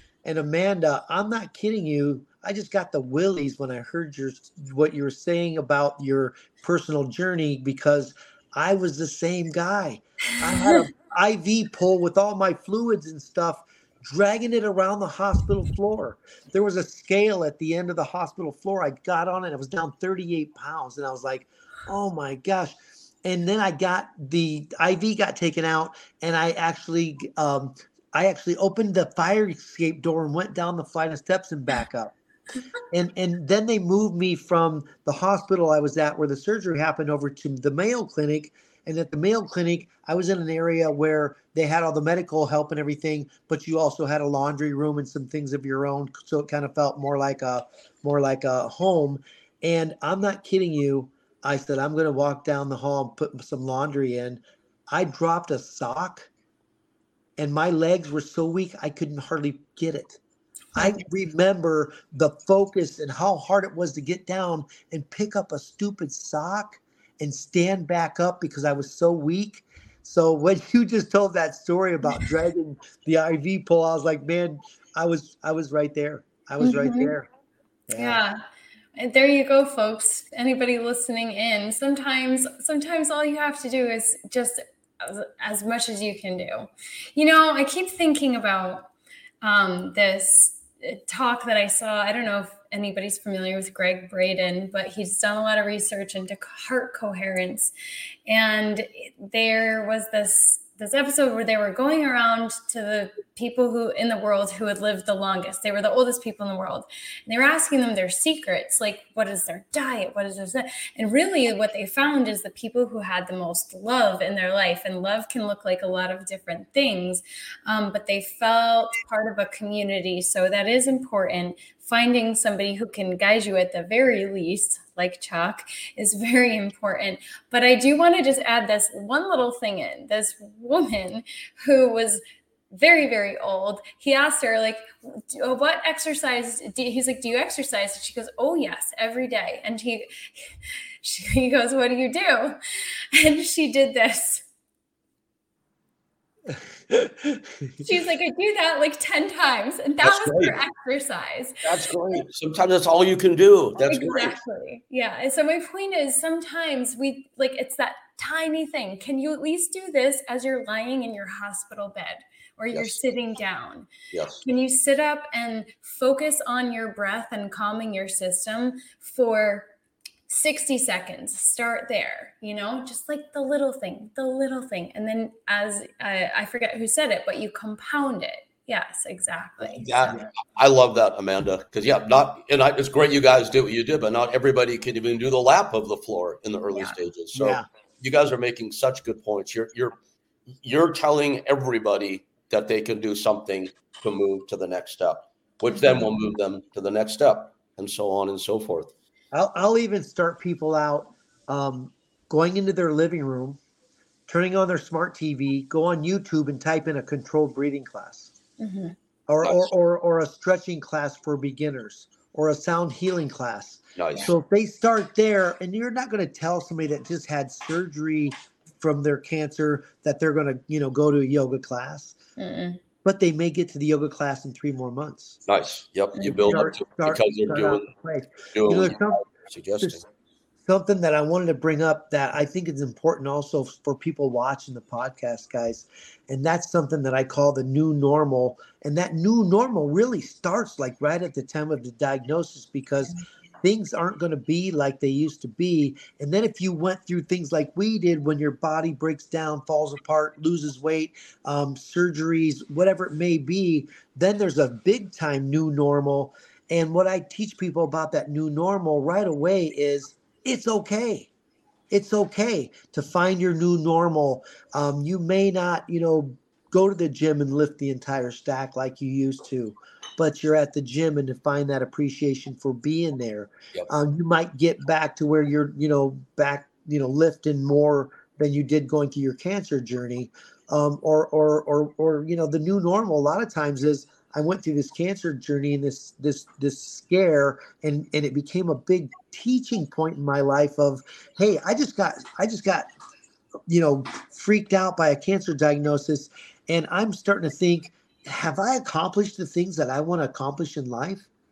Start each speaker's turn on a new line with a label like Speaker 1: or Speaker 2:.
Speaker 1: And Amanda, I'm not kidding you. I just got the willies when I heard your what you were saying about your personal journey because I was the same guy. I had an IV pole with all my fluids and stuff dragging it around the hospital floor. There was a scale at the end of the hospital floor. I got on it. I was down 38 pounds. And I was like, oh my gosh. And then I got the IV got taken out and I actually um, I actually opened the fire escape door and went down the flight of steps and back up. and and then they moved me from the hospital I was at where the surgery happened over to the Mayo Clinic and at the Mayo Clinic, I was in an area where they had all the medical help and everything, but you also had a laundry room and some things of your own. So it kind of felt more like a more like a home. And I'm not kidding you. I said, I'm going to walk down the hall and put some laundry in. I dropped a sock and my legs were so weak, I couldn't hardly get it. I remember the focus and how hard it was to get down and pick up a stupid sock and stand back up because I was so weak. So when you just told that story about dragging the IV pole, I was like, man, I was I was right there. I was mm-hmm. right there.
Speaker 2: Yeah. yeah. And there you go, folks. Anybody listening in, sometimes sometimes all you have to do is just as, as much as you can do. You know, I keep thinking about um, this talk that I saw. I don't know if anybody's familiar with Gregg Braden, but he's done a lot of research into heart coherence. And there was this this episode where they were going around to the people who in the world who had lived the longest. They were the oldest people in the world. And they were asking them their secrets, like what is their diet? What is their and really what they found is the people who had the most love in their life. And love can look like a lot of different things. Um, but they felt part of a community. So that is important finding somebody who can guide you at the very least, like Chuck is very important. But I do want to just add this one little thing in. This woman who was very very old he asked her like uh, what exercise he's like do you exercise and she goes oh yes every day and he she, he goes what do you do and she did this She's like, I do that like 10 times. And that that's was great. her exercise.
Speaker 3: That's great. Sometimes that's all you can do. That's
Speaker 2: exactly.
Speaker 3: Great.
Speaker 2: Yeah. And so my point is sometimes we like it's that tiny thing. Can you at least do this as you're lying in your hospital bed? Or you're sitting down.
Speaker 3: Yes.
Speaker 2: Can you sit up and focus on your breath and calming your system for 60 seconds start there you know just like the little thing the little thing. And then as I, I forget who said it but you compound it. Yes exactly.
Speaker 3: Yeah i love that amanda because yeah not and I, it's great you guys do what you did but not everybody can even do the lap of the floor in the early yeah. stages. So yeah. you guys are making such good points. You're you're you're telling everybody that they can do something to move to the next step which then will move them to the next step and so on and so forth
Speaker 1: I'll, I'll even start people out um, going into their living room, turning on their smart TV, go on YouTube and type in a controlled breathing class, mm-hmm. or, nice. or, or or a stretching class for beginners, or a sound healing class. Nice. So if they start there, and you're not going to tell somebody that just had surgery from their cancer that they're going to you know go to a yoga class. Mm-mm but they may get to the yoga class in three more months.
Speaker 3: Nice. Yep. You build start, up to start, because you're doing, doing you know, some, suggesting.
Speaker 1: Something that I wanted to bring up that I think is important also for people watching the podcast, guys. And that's something that I call the new normal. And that new normal really starts like right at the time of the diagnosis because mm-hmm. Things aren't going to be like they used to be. And then if you went through things like we did when your body breaks down, falls apart, loses weight, um, surgeries, whatever it may be, then there's a big time new normal. And what I teach people about that new normal right away is it's okay. It's okay to find your new normal. Um, you may not, you know, go to the gym and lift the entire stack like you used to but you're at the gym and to find that appreciation for being there. Yep. Um, you might get back to where you're, you know, back, you know, lifting more than you did going through your cancer journey. Um, or, or, or, or, you know, the new normal a lot of times is I went through this cancer journey and this, this, this scare and, and it became a big teaching point in my life of, Hey, I just got, I just got, you know, freaked out by a cancer diagnosis. And I'm starting to think, have I accomplished the things that I want to accomplish in life?